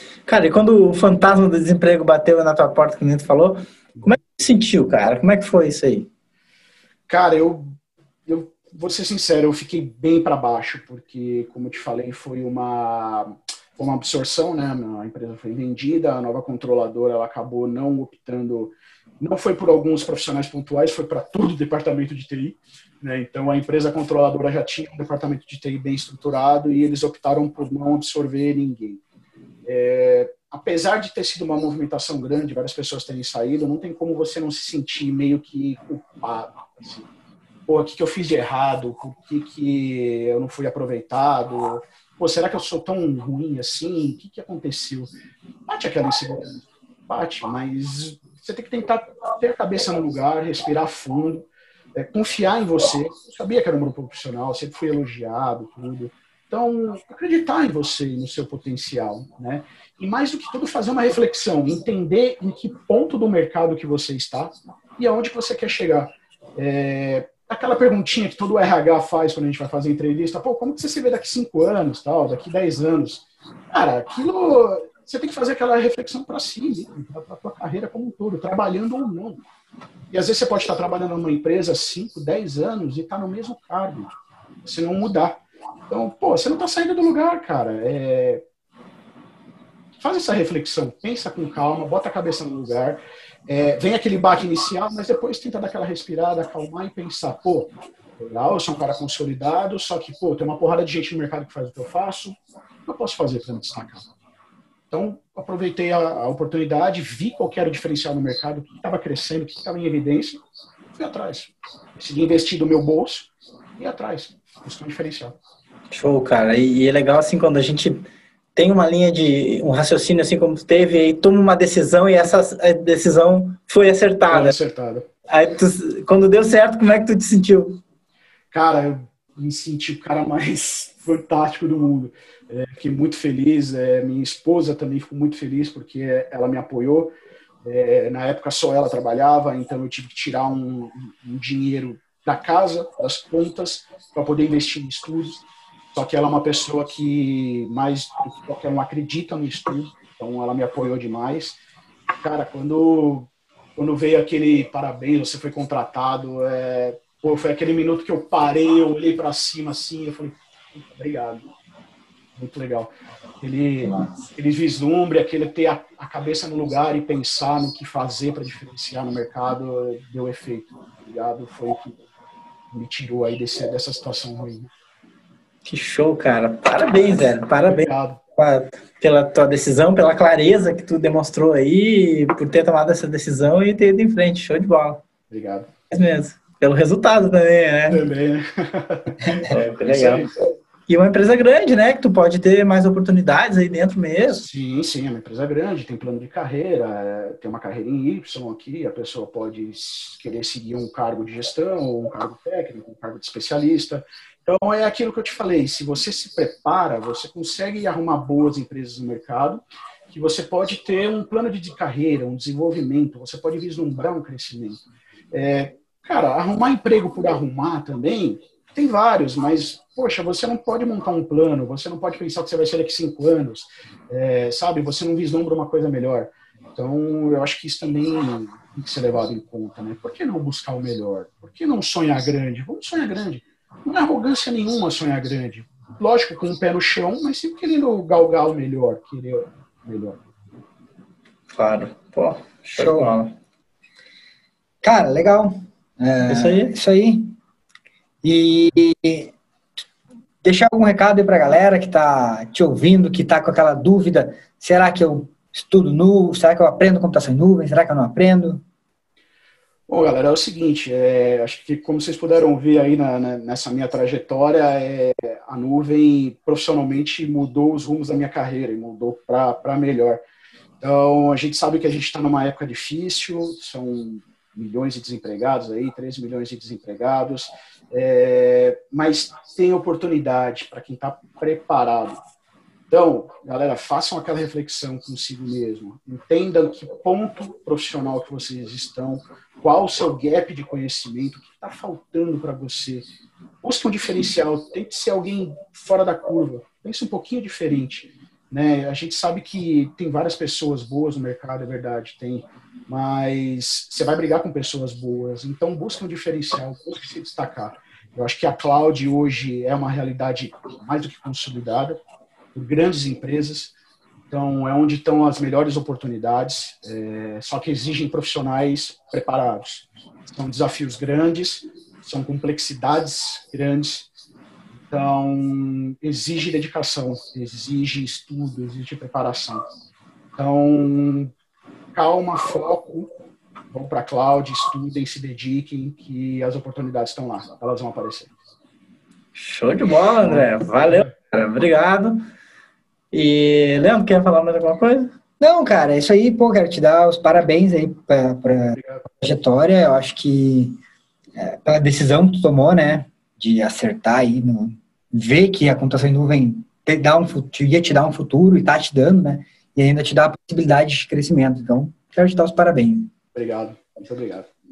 Cara, e quando o fantasma do desemprego bateu na tua porta, que nem tu falou, como é que você sentiu, cara? Como é que foi isso aí? Cara, eu, eu vou ser sincero, eu fiquei bem para baixo, porque, como eu te falei, foi uma, uma absorção, né? A empresa foi vendida, a nova controladora ela acabou não optando, não foi por alguns profissionais pontuais, foi para todo o departamento de TI. Né? Então, a empresa controladora já tinha um departamento de TI bem estruturado e eles optaram por não absorver ninguém. É, apesar de ter sido uma movimentação grande, várias pessoas terem saído, não tem como você não se sentir meio que culpado. Assim. Pô, o que, que eu fiz de errado? Por que, que eu não fui aproveitado? Pô, será que eu sou tão ruim assim? O que, que aconteceu? Bate aquela insegurança. Bate, mas você tem que tentar ter a cabeça no lugar, respirar fundo, é, confiar em você. Eu sabia que era um grupo profissional, sempre fui elogiado, tudo. Então, acreditar em você e no seu potencial, né? E mais do que tudo, fazer uma reflexão, entender em que ponto do mercado que você está e aonde você quer chegar. É, aquela perguntinha que todo RH faz quando a gente vai fazer entrevista, pô, como que você se vê daqui cinco anos, tal, daqui dez anos? Cara, aquilo você tem que fazer aquela reflexão para si, para a tua carreira como um todo, trabalhando ou não. E às vezes você pode estar trabalhando numa empresa 5, 10 anos e estar tá no mesmo cargo, se não mudar. Então, pô, você não está saindo do lugar, cara. É... Faz essa reflexão, pensa com calma, bota a cabeça no lugar. É, vem aquele baque inicial, mas depois tenta dar aquela respirada, acalmar e pensar, pô, legal, eu sou um cara consolidado, só que, pô, tem uma porrada de gente no mercado que faz o que eu faço, o que eu posso fazer para me destacar? Então, aproveitei a, a, oportunidade, vi qual era o diferencial no mercado, o que estava crescendo, o que estava em evidência, fui atrás. Decidi investir do meu bolso e atrás, buscar um diferencial. Show, cara. E, e, é legal assim quando a gente tem uma linha de um raciocínio assim como teve e toma uma decisão e essa decisão foi acertada. Foi acertada. Aí tu, quando deu certo, como é que tu te sentiu? Cara, eu me senti o cara mais fantástico do mundo. É, fiquei muito feliz. É, minha esposa também ficou muito feliz porque ela me apoiou. É, na época só ela trabalhava, então eu tive que tirar um, um dinheiro da casa, das contas, para poder investir em estudos. Só que ela é uma pessoa que mais do que qualquer um acredita no estudo, então ela me apoiou demais. Cara, quando, quando veio aquele parabéns, você foi contratado, é, pô, foi aquele minuto que eu parei, eu olhei para cima assim, eu falei, obrigado. Muito legal. Ele, ele vislumbre, aquele ter a, a, cabeça no lugar e pensar no que fazer para diferenciar no mercado, deu efeito. Obrigado, foi o que me tirou aí desse, dessa situação ruim. Que show, cara. Parabéns, velho. Parabéns pela tua decisão, pela clareza que tu demonstrou aí, por ter tomado essa decisão e ter ido em frente. Show de bola. Obrigado. É mesmo. Pelo resultado também, né? Também, né? é, legal. E uma empresa grande, né? Que tu pode ter mais oportunidades aí dentro mesmo. Sim, sim, é uma empresa grande, tem plano de carreira, é, tem uma carreira em Y aqui, a pessoa pode querer seguir um cargo de gestão, um cargo técnico, um cargo de especialista. Então, é aquilo que eu te falei: se você se prepara, você consegue arrumar boas empresas no mercado, que você pode ter um plano de carreira, um desenvolvimento, você pode vislumbrar um crescimento. É, cara, arrumar emprego por arrumar também, tem vários, mas, poxa, você não pode montar um plano, você não pode pensar que você vai ser daqui cinco anos, é, sabe? Você não vislumbra uma coisa melhor. Então, eu acho que isso também tem que ser levado em conta, né? Por que não buscar o melhor? Por que não sonhar grande? Vamos sonhar grande. Não é arrogância nenhuma sonhar grande. Lógico, com o um pé no chão, mas sempre querendo galgar o melhor, querer o melhor. Claro. Pô, show. Cara, legal. É, isso aí. Isso aí. E deixar algum recado aí para a galera que está te ouvindo, que está com aquela dúvida: será que eu estudo nu? Será que eu aprendo computação em nuvem? Será que eu não aprendo? Bom, galera, é o seguinte, é, acho que como vocês puderam ver aí na, na, nessa minha trajetória, é, a nuvem profissionalmente mudou os rumos da minha carreira e mudou para melhor. Então, a gente sabe que a gente está numa época difícil, são milhões de desempregados aí, 3 milhões de desempregados, é, mas tem oportunidade para quem está preparado. Então, galera, façam aquela reflexão consigo mesmo. Entendam que ponto profissional que vocês estão, qual o seu gap de conhecimento, o que está faltando para você. Busque um diferencial, tente ser alguém fora da curva. Pense um pouquinho diferente. Né? A gente sabe que tem várias pessoas boas no mercado, é verdade, tem, mas você vai brigar com pessoas boas, então busque um diferencial, busque se destacar. Eu acho que a cloud hoje é uma realidade mais do que consolidada por grandes empresas, então é onde estão as melhores oportunidades, é, só que exigem profissionais preparados. São desafios grandes, são complexidades grandes, então, exige dedicação, exige estudo, exige preparação. Então, calma, foco, vão para a cloud, estudem, se dediquem, que as oportunidades estão lá, elas vão aparecer. Show de bola, André. Valeu, cara. Obrigado. E, Leandro, quer falar mais alguma coisa? Não, cara, é isso aí, pô, quero te dar os parabéns aí para a trajetória. Eu acho que é, pela decisão que tu tomou, né, de acertar aí no, ver que a computação em nuvem te dá um, ia te dar um futuro e está te dando, né? E ainda te dá a possibilidade de crescimento. Então, quero te dar os parabéns. Obrigado, muito obrigado.